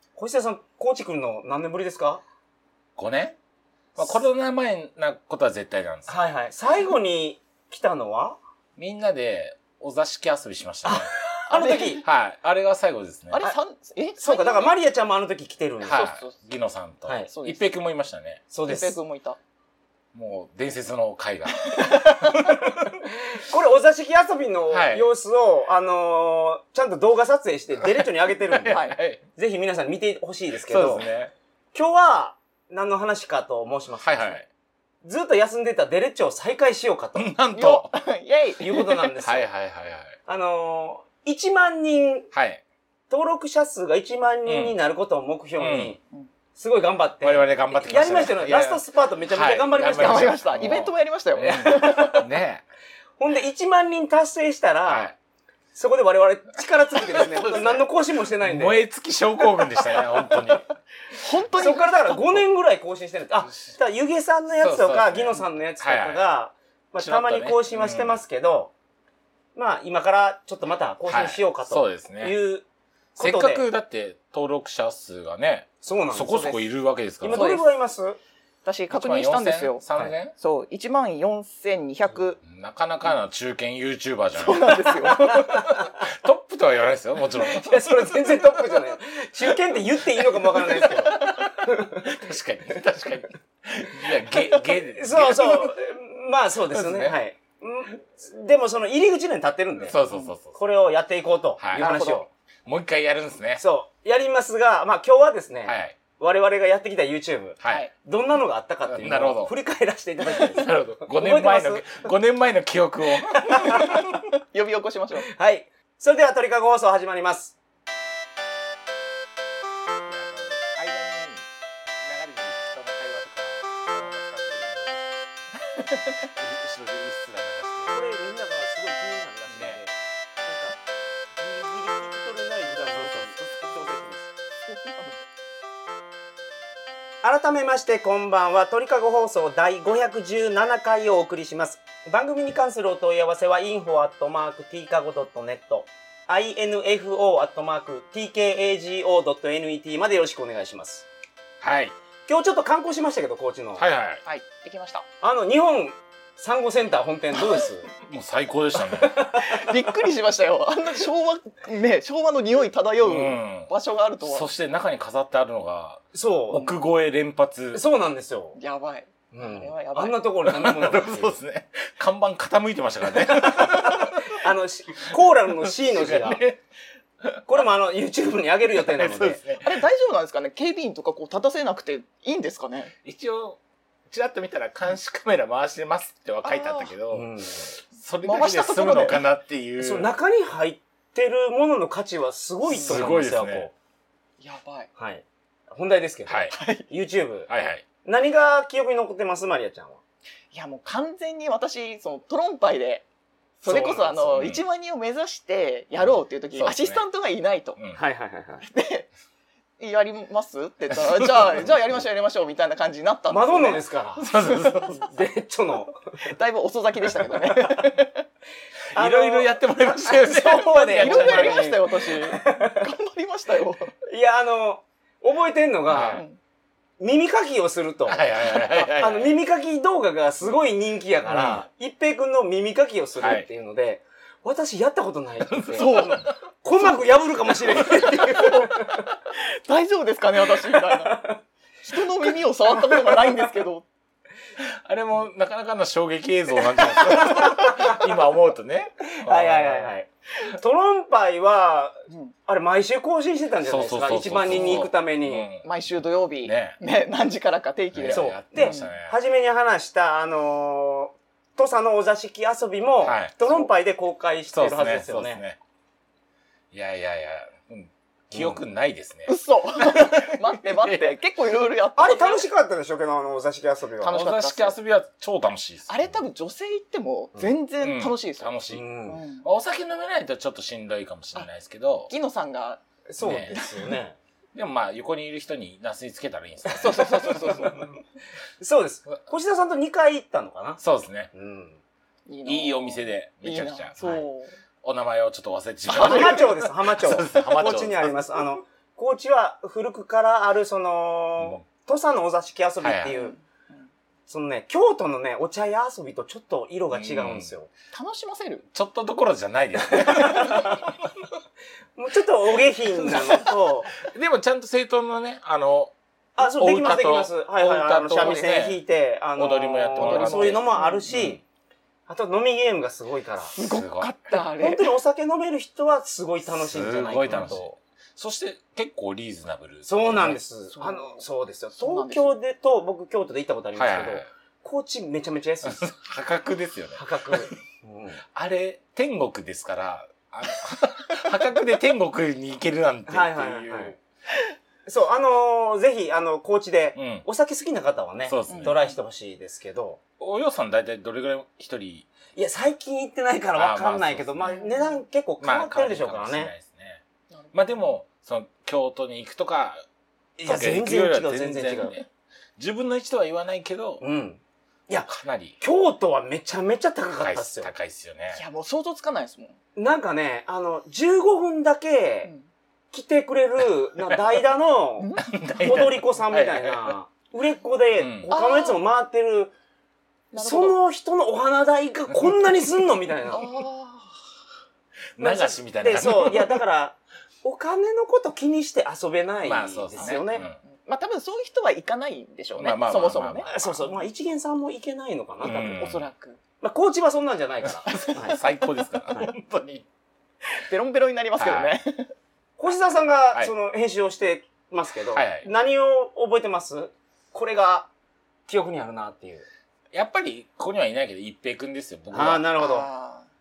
星沢さん、高知来るの何年ぶりですか5年、まあ、コロナ前なことは絶対なんです。はいはい。最後に来たのはみんなでお座敷遊びし ましたね。あの時。はい。あれが最後ですね。あれあ三えそうか、だからマリリアちゃんもあの時来てるんですよ。はそうそうそうい。ギノさんと。はいそうで一す。平君もいましたね。そうで一平す。君もいた。もう伝説の 絵画。これ、お座敷遊びのはい様子を、あのーちゃんと動画撮影して、デレッチョに上げてるん で、はいい。ぜひ皆さん見てほしいですけそど、うですね。今日は何の話かと申しますとはいはい。ずっと休んでたデレッチョを再開しようかと なんとよ。っイ ェイいうことなんですよ。 はいはいはいはい。あのー、1万人、はい。登録者数が1万人になることを目標にうんうん、すごい頑張って。我々頑張ってきまやしりたね。ましたよね。ラストスパートめちゃめちゃ頑張りましたよ。頑張りましはた。いイベントもやりましたよ。ト。ねほんで1万人達成したら、え。はい。そこで我々力尽きてですね、そうですね何の更新もしてないんで。燃え尽き症候群でしたね、本当に。本当に。そこからだから5年ぐらい更新してるんです。あ、ただ、ゆげさんのやつそうとそうか、ですねぎのさんのやつとかはいはいが、まあ、ちらたまっとねに更新はしてますけど、まあ、今からちょっとまた更新しようかはいそとうですね。いうこせっとで。か、くだって登録者数がね、そうなんですそこそこいるわけですから今どね。れぐらいいます 私確認したんですよ。 3年そう、1万4200。なかなかな中堅 YouTuber じゃそうない。なんですよ。トップとは言わないですよ、もちろん。いや、それ全然トップじゃない。中堅って言っていいのかもわからないです けど。確かに、確かに。いや、ゲ、ゲ で。そうそう。まあ、そうですよね。そうですねはい。うんでも、その入り口に立ってるんゲで、そうそうそうそう。これをやっていこうとはいいう話を。もう一回やるんですね。そう。やりますが、まあ今日はですね、はい。我々がやってきた YouTube、はい。どんなのがあったかっていうなるほのをど振り返らせていただきたいです。なるほど。5年前の覚えて、 5年前の記憶を。呼び起こしましょう。はい。それでは鳥かご放送始まります。これみんながすごい気になるらしいんで、ねなんか、ギリギリ聞き取れないみたいなそう改めましてこんばんは鳥かご放送第517回をお送りします番組に関するお問い合わせは info.tkago.net info.tkago.net までよろしくお願いしますはい。今日ちょっと観光しましたけど高知の、はいはい。はい、できました。あの日本産後センター本店どうですもう最高でしたね。びっくりしましたよ。あんな昭和、ね、昭和の匂い漂ううん。場所があるとそは。して中に飾ってあるのが、そ奥越え連発う。そうなんですよやばい。うんあれはやばいあんなところに飲み物が そうですね。看板傾いてましたから ね。あの、しコーラルの C の字が。これもあの、YouTube に上げる予定なのそうで。ですね。あれ大丈夫なんですかね警備員とかこう立たせなくていいんですかね一応、ちらっと見たら監視カメラ回してますっては書いてあったけど、うんそれだけで済むのかなっていう。そう、中に入ってるものの価値はすごいと思うんですよ、すごいですねやばい。こうはい。本題ですけど。はい。 YouTube。はいはい。何が記憶に残ってますマリアちゃんは。いやもう完全に私そのトロンパイでそれこそあそうのなんです1よ万人を目指してやろうっていう時にそうアですねシスタントがいないとうんはいはいはいはい。 「やります?」って 言ったら「じゃあじゃあやりましょうやりましょう」みたいな感じになったんでマドすよンナねですかそうそうそ ら。デう。ッチョの。だいぶ遅咲きでした けどねあのいろいろやってもらいましたよね。そうねいろいろやりましたよ私頑張りましたよ、いや、あの、覚えてんのがはい、耳かきをすると。はいはいはいはいはい。あの、耳かき動画がすごい人気やから、一平くんの耳かきをするっていうので、私やったことないって言って。そう鼓膜破るかもしれないっていう。大丈夫ですかね私みたいな人の耳を触ったことがないんですけどあれもなかなかの衝撃映像なんじゃないですか。 今思うとね。はいはいはいはい。トロンパイは、うんあれ毎週更新してたんじゃないですそうそうか。そうそう一万人に行くためうに。ん毎週土曜日ねね何時からか定期でそうやってましたね。初めに話した、あのー、土佐のお座敷遊びも、はいトロンパイで公開してそうるではずすでね。すそようですね。ね。いやいやいや、うん記憶ないですね。嘘 待って待って結構いろいろやったあれ楽しかったでしょけど、あの、お座敷遊びは。楽しかったお座敷遊びは超楽しいです。あれ多分女性行っても全然楽しいですうよ。ん楽しい。うまあん。お酒飲めないとちょっとしんどいかもしれないですけど、ギノさんが、そうですよね。でもまあ横にいる人にナスにつけたらいいんですよ。そうそうそうそうそう。そうです。星田さんと2回行ったのかなそうですね。うん。いいいおで店で、めちゃくちゃ。そう、はいお名前をちょっと忘れてしまいま浜町です、浜町。そうです浜町高知にあります。あの、高知は古くからある、その、土佐のお座敷遊びっていう、うんそのね、京都のね、お茶屋遊びとちょっと色が違うんですよ。楽しませるちょっとどころじゃないですね。もうちょっとお下品なの と、でもちゃんと正当のね、あの、あ、そう、できます、できお歌とます。はいはい、あの、お歌と三味線弾いて、あの、踊りもやってもらってそういうのもあるし、うんあと飲みゲームがすごいから。すごかったあ本れ当にお酒飲める人はすごい楽しいんじゃないかなと。すごい楽しいそして結構リーズナブル。。そうなんですす。そうあの、そうですよ。そうなん東ですよ京でと、僕、京都で行ったことありまはすいけはいどはい、。高知めちゃめちゃ安いです破格ですよね。破 格。うんあれ、天国ですから、あの破格で天国に行けるなんてって。はいはいはいいうはいそう、あのーぜひ、あの、高知で、うん。お酒好きな方はね、そうですね。トライしてほしいですけど、お洋さん大体どれぐらい一人いや、最近行ってないからわかんないけど、あーままあ、あそうです値ね段結構変わってるでしょうからまあ変わってるかもしれないね。ですねまあでも、その、京都に行くとか、いや、全然違う、全然違う。う。10分の1とは言わないけど、うん。いやかなり京都はめちゃめちゃ高かっ高いたっっすすよ。高いっすよね。いやもう想像つかないですもん、なんかね、あの、15分だけ来てくれる、な代打 の、うん踊り子さんみたいはいはいな、売れっ子でうん、他のやつも回ってる、その人のお花代がこんなにすんのみたいあな。あ流しみたいなで、そう、いや、だから、お金のこと気にして遊べないまあでそうですすよね。ね。ーまあ多分そういう人は行かないんでしょうね、まあまあまあそもそもね、まああそうそう、まあ一元さんも行けないのかな、多う分。んおそらくまあ、高知はそんなんじゃ ないから。はうんい最高ですから、はい本当に。ベロンベロンになりますけどね、は星沢さんはが、いその、編集をしてますけどはいはい、何を覚えてますこれが、記憶にあるなっていう。やっぱり、ここにはいないけど、一平くんですよ、僕ああ、は。なるほど。あ